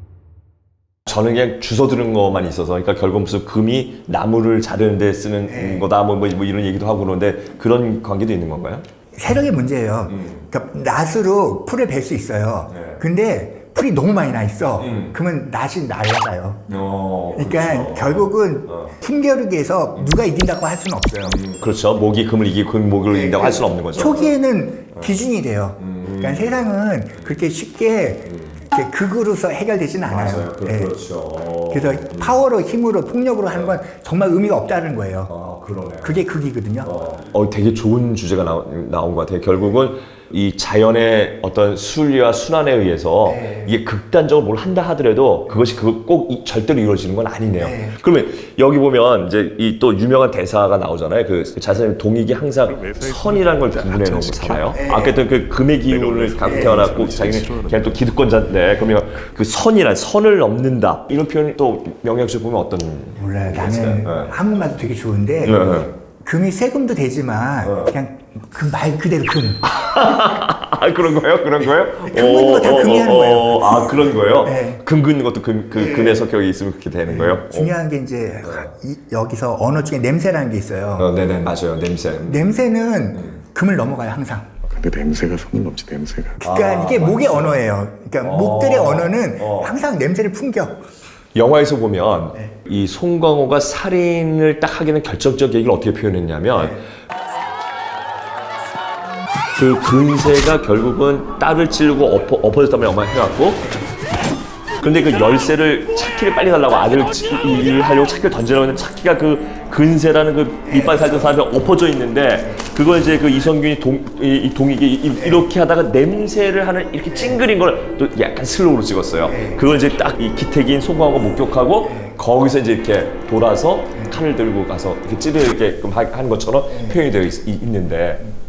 저는 그냥 주워 들은 것만 있어서, 그러니까 결국 무슨 금이 나무를 자르는 데 쓰는 네. 거다, 뭐, 뭐, 뭐 이런 얘기도 하고 그러는데 그런 관계도 있는 건가요? 세력의 문제예요. 음. 그러니까 낫으로 풀을 벨 수 있어요. 네. 근데 풀이 너무 많이 나 있어. 음. 그러면 낫이 날아가요. 어, 그러니까 결국은 힘겨루기에서 누가 이긴다고 할 수는 없어요. 그렇죠. 목이 금을 이기고 금 목을 이긴다고 할 수는 없는 거죠. 초기에는 기준이 돼요. 음. 그러니까 세상은 그렇게 쉽게 이렇게 극으로서 해결되지는 않아요. 예. 그렇죠. 그래서 파워로 힘으로 폭력으로 하는 건 정말 의미가 없다는 거예요. 아, 그러네. 그게 극이거든요. 어, 되게 좋은 주제가 나오, 나온 것 같아요. 결국은 이 자연의 어떤 순리와 순환에 의해서 네. 이게 극단적으로 뭘 한다 하더라도 그것이 그꼭 이- 절대로 이루어지는 건 아니네요. 네. 그러면 여기 보면 이제 이 또 유명한 대사가 나오잖아요. 그 자선님 동익이 항상 매사에 선이라는 걸 구분해 놓고? 살아요. 네. 아까 했던 그 금의 기운을 원래 갖고 네. 태어났고 네. 자기는 싫어하는 그냥 또 기득권자인데 그러면 그 선이란 선을 넘는다 이런 표현이 또 명약에서 보면 어떤 몰라요. 나는 네. 한국말도 되게 좋은데 네, 네. 금이 세금도 되지만 그냥 그 말 그대로 금. 아 그런 거예요? 그런 거예요? 긋는 거다 어, 금이 어, 하는 어, 거예요. 아 그런 거예요? 네. 금 긋는 것도 금, 그 금의 성격이 있으면 그렇게 되는 거예요? 중요한 게 이제 이- 여기서 언어 중에 냄새라는 게 있어요. 어, 네네 맞아요 냄새. 냄새는 금을 넘어가요 항상. 근데 냄새가 손을 넘지 냄새가. 그러니까 이게 목의 언어예요. 그러니까 목들의 언어는 어. 항상 냄새를 풍겨. 영화에서 보면 네. 이 송강호가 살인을 딱 하기는 결정적 얘기를 어떻게 표현했냐면 네. 그 근세가 결국은 딸을 찌르고 엎어, 엎어졌다면 엄마 해갖고 근데 그 열쇠를 차키를 빨리 달라고 아들을 치- 일을 하려고 차키를 던지려고 했는데 차키가 그 근세라는 그 이빨 살던 사람이 엎어져 있는데 그걸 이제 그 이성균이 동, 이, 이 동익이 이- 이렇게 하다가 냄새를 하는 이렇게 찡그린 걸 또 약간 슬로우로 찍었어요. 그걸 이제 딱 이 기택인 송강호가 목격하고 거기서 이제 이렇게 돌아서 칼을 들고 가서 이렇게 찌르게끔 하- 하는 것처럼 표현이 되어 있, 는데